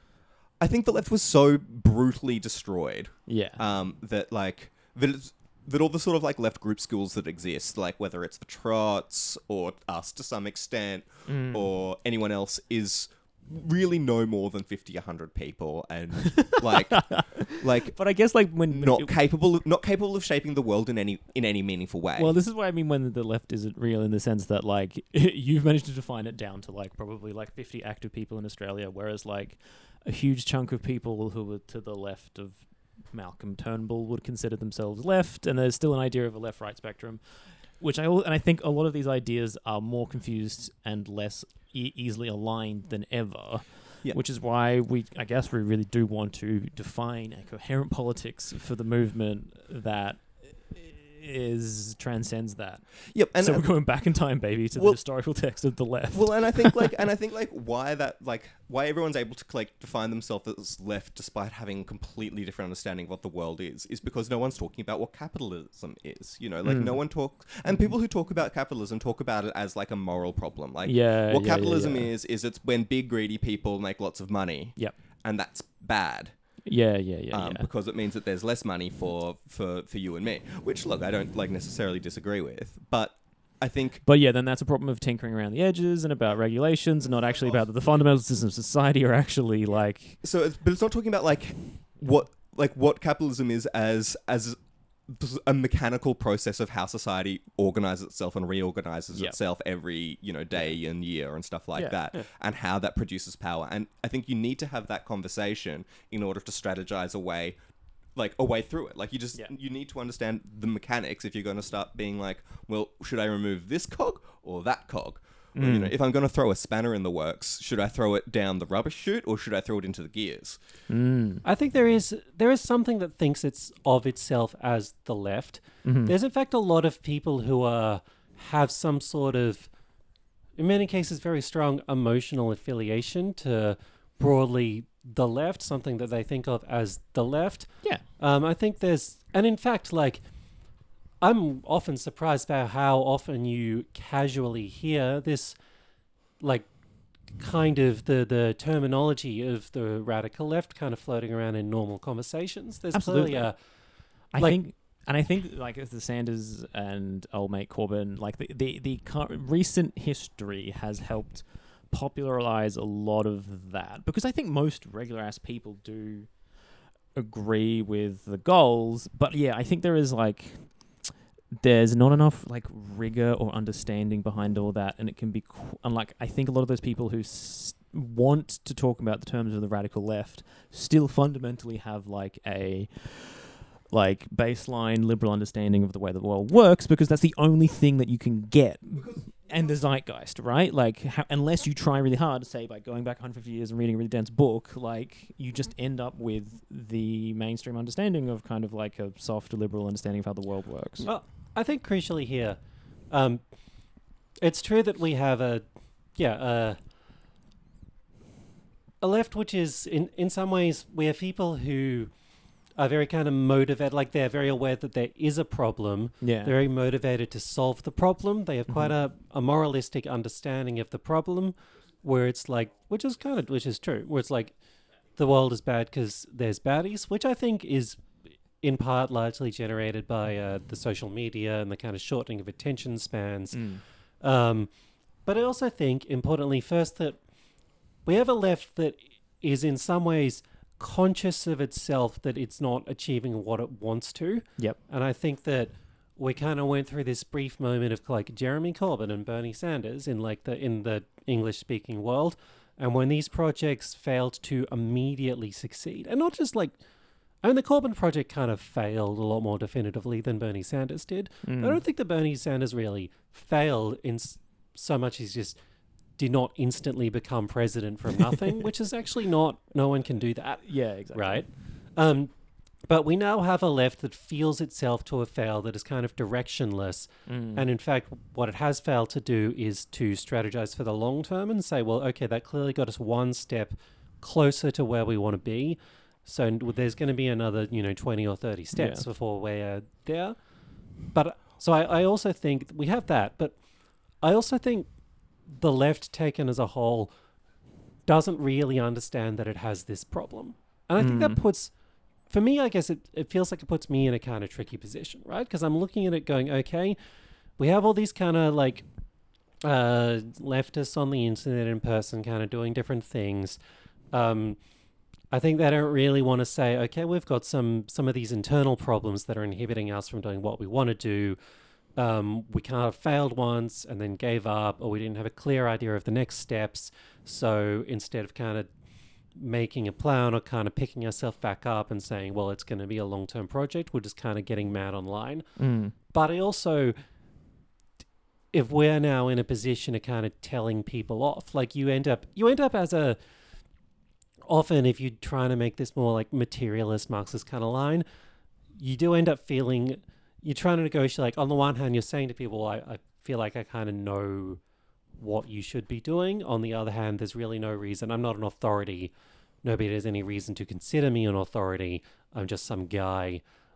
I think the left was so brutally destroyed Yeah. um, that like that it's, that all the sort of like left group schools that exist, like whether it's the Trots or us to some extent, Mm. or anyone else, is really no more than 50 100 people and like like but I guess like when not capable of, not capable of shaping the world in any in any meaningful way Well, this is what I mean when the left isn't real in the sense that like you've managed to define it down to like probably like 50 active people in Australia, whereas like a huge chunk of people who were to the left of Malcolm Turnbull would consider themselves left, and there's still an idea of a left-right spectrum, which I and I think a lot of these ideas are more confused and less e- easily aligned than ever. Yeah. Which is why we, I guess, we really do want to define a coherent politics for the movement that is transcends that. Yep. And so uh, we're going back in time, baby, to well- the historical text of the left. well, and I think like, and I think like, why that like, why everyone's able to like define themselves as left despite having completely different understanding of what the world is, is because no one's talking about what capitalism is. You know, like no one talks, and people who talk about capitalism talk about it as like a moral problem. Like, Yeah, what yeah, yeah, capitalism yeah. is is it's when big greedy people make lots of money. Yep. And that's bad. Yeah, yeah, yeah, um, yeah. because it means that there's less money for, for, for you and me. Which, look, I don't like necessarily disagree with, but I think But yeah, then that's a problem of tinkering around the edges and about regulations, and not actually about the fundamental systems of society are actually like so. It's, but it's not talking about like what like what capitalism is as as a mechanical process of how society organizes itself and reorganizes Yep. itself every you know day and year and stuff like Yeah, that yeah. and how that produces power and i think you need to have that conversation in order to strategize a way like a way through it like you just Yeah. you need to understand the mechanics if you're going to start being like well should i remove this cog or that cog Mm. you know if i'm going to throw a spanner in the works should i throw it down the rubbish chute or should i throw it into the gears I think there is there is something that thinks it's of itself as the left. There's in fact a lot of people who are have some sort of, in many cases, very strong emotional affiliation to broadly the left, something that they think of as the left. yeah, Um, I think there's, and in fact, like, I'm often surprised by how often you casually hear this, like, kind of the the terminology of the radical left kind of floating around in normal conversations. There's Absolutely. clearly a I Like- think, and I think like the Sanders and old mate Corbyn, like the the the recent history has helped popularize a lot of that because I think most regular ass people do agree with the goals, but yeah, I think there is like there's not enough like rigor or understanding behind all that, and it can be qu- and like I think a lot of those people who s- want to talk about the terms of the radical left still fundamentally have like a like baseline liberal understanding of the way the world works because that's the only thing that you can get. And the zeitgeist right? Like how, unless you try really hard say by going back 150 years and reading a really dense book like you just mm-hmm. end up with the mainstream understanding of kind of like a soft liberal understanding of how the world works. Well, I think crucially here, um, it's true that we have a, yeah, a, a left which is in in some ways we have people who are very kind of motivated, like they're very aware that there is a problem. yeah They're very motivated to solve the problem. They have quite a, a moralistic understanding of the problem, where it's like, which is kind of, which is true, where it's like, the world is bad because there's baddies, which I think is in part largely generated by uh, the social media and the kind of shortening of attention spans. Mm. Um, but I also think, importantly, first that we have a left that is in some ways conscious of itself that it's not achieving what it wants to. yep And I think that we kind of went through this brief moment of like Jeremy Corbyn and Bernie Sanders in like the in the English speaking world. And when these projects failed to immediately succeed, and not just like, I mean, the Corbyn project kind of failed a lot more definitively than Bernie Sanders did. Mm. I don't think that Bernie Sanders really failed in s- so much as just did not instantly become president from nothing, which is actually not, no one can do that yeah exactly right? Um, but we now have a left that feels itself to have failed, that is kind of directionless. Mm. And in fact, what it has failed to do is to strategize for the long term and say, well, okay, that clearly got us one step closer to where we want to be. So n- there's going to be another, you know, 20 or 30 steps Yeah. before we're there. But so I, I also think we have that. But I also think the left taken as a whole doesn't really understand that it has this problem. And I think that puts, for me, I guess it, it feels like it puts me in a kind of tricky position, right? Because I'm looking at it going, okay, we have all these kind of like uh, leftists on the internet in person kind of doing different things. Um, I think they don't really want to say, okay, we've got some some of these internal problems that are inhibiting us from doing what we want to do. Um, we kind of failed once and then gave up, or we didn't have a clear idea of the next steps. So instead of kind of making a plan or kind of picking ourselves back up and saying, well, it's going to be a long term project, we're just kind of getting mad online. Mm. But I also, if we're now in a position of kind of telling people off, like you end up, you end up as a, often if you're trying to make this more like materialist Marxist kind of line, you do end up feeling you're trying to negotiate. Like on the one hand, you're saying to people, I, I feel like I kind of know what you should be doing. On the other hand, there's really no reason. I'm not an authority. Nobody has any reason to consider me an authority. I'm just some guy